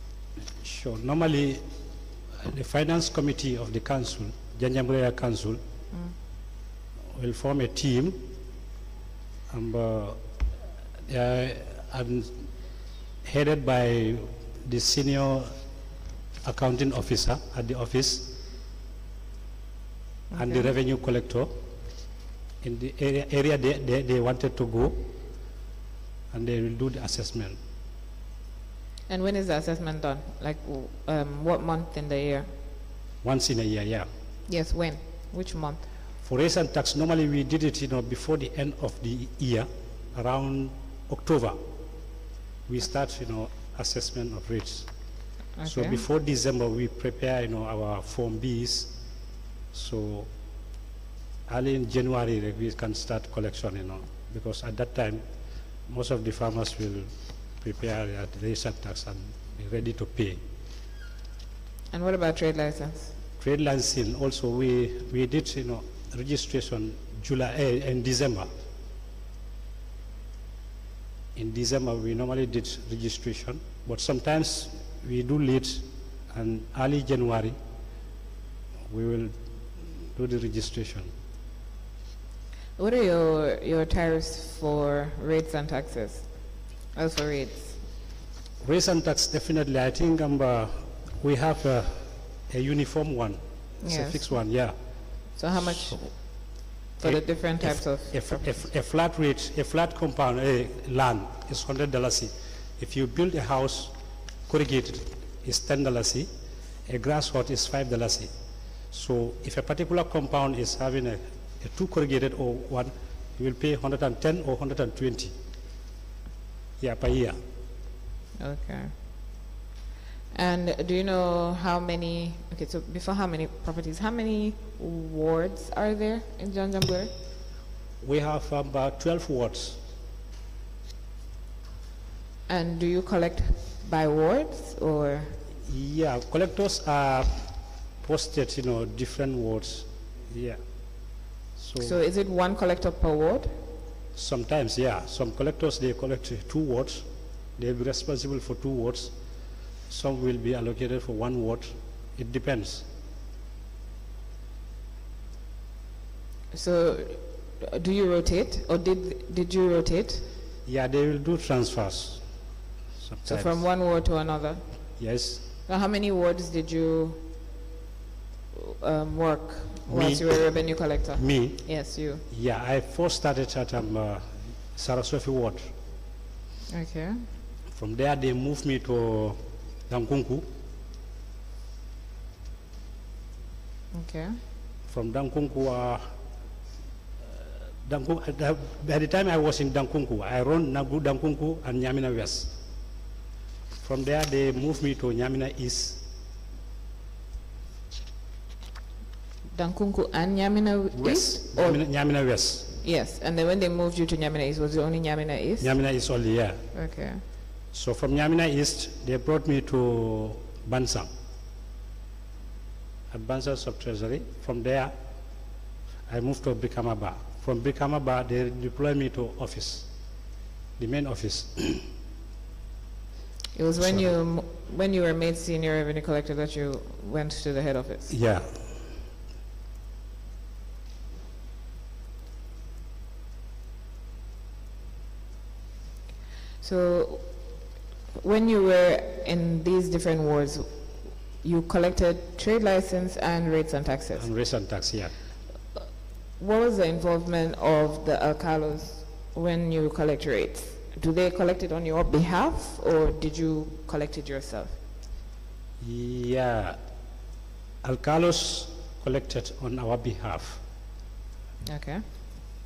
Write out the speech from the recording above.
sure. Normally, the finance committee of the council, Janjangbureh Council, will form a team and, uh, they are, headed by the senior accounting officer at the office and the revenue collector in the area, area they, they, they wanted to go, and they will do the assessment. And when is the assessment done? Like, um, what month in the year? Once in a year, yeah. Yes, when? Which month? For raise and tax, normally we did it, you know, before the end of the year, around October. We start, you know, assessment of rates. Okay. So before December, we prepare, you know, our Form Bs. So early in January, we can start collection, you know, because at that time, most of the farmers will prepare raise and tax and be ready to pay. And what about trade license? Trade licensing, also we, we did, you know, registration July, eh, in December. In December, we normally did registration, but sometimes we do late and early January, we will do the registration. What are your, your tariffs for rates and taxes? For rates. And tax, definitely, I think, um, uh, we have a, a uniform one. It's a Yes. fixed one, yeah. So how much for A- the different a types of? A, f- a f- a flat rate, a flat compound, a land is hundred dollars. If you build a house corrugated, is ten dollars. A grass hut is five dollars. So if a particular compound is having a, a two corrugated or one, you will pay hundred and ten or hundred and twenty. Yeah, per year. Okay. And do you know how many, okay, so before how many properties, how many wards are there in Janjangbureh? We have about twelve wards. And do you collect by wards or? Yeah, collectors are posted, you know, different wards. Yeah. So, so is it one collector per ward? Sometimes, yeah. Some collectors, they collect two wards. They'll be responsible for two wards. Some will be allocated for one ward. It depends. So do you rotate or did, did you rotate? Yeah, they will do transfers. Sometimes. So from one ward to another? Yes. So how many wards did you um, work Me. whilst you were a revenue collector? Me, Yes, you. yeah, I first started at um, uh, Saraswati ward. Okay. From there, they moved me to Dankunku. Okay. From Dankunku, uh, Dankunku, uh, by the time I was in Dankunku, I run Nagu, Dankunku and Nyamina West. From there, they moved me to Nyamina East, Dankunku and Nyamina West, East? Or, Nyamina, Nyamina West. yes, and then when they moved you to Nyamina East, was it only Nyamina East? Nyamina East only, yeah. Okay. So from Nyamina East, they brought me to Bansang, at Bansang Sub-Treasury. From there, I moved to Brikamaba. From Brikamaba, they deployed me to office, the main office. It was when you, when you were made senior revenue collector that you went to the head office? Yeah. So when you were in these different wards, you collected trade license and rates and taxes. And raise and tax, yeah. What was the involvement of the alkalos when you collect rates? Do they collect it on your behalf or did you collect it yourself? Yeah. Alkalos collected on our behalf. Okay.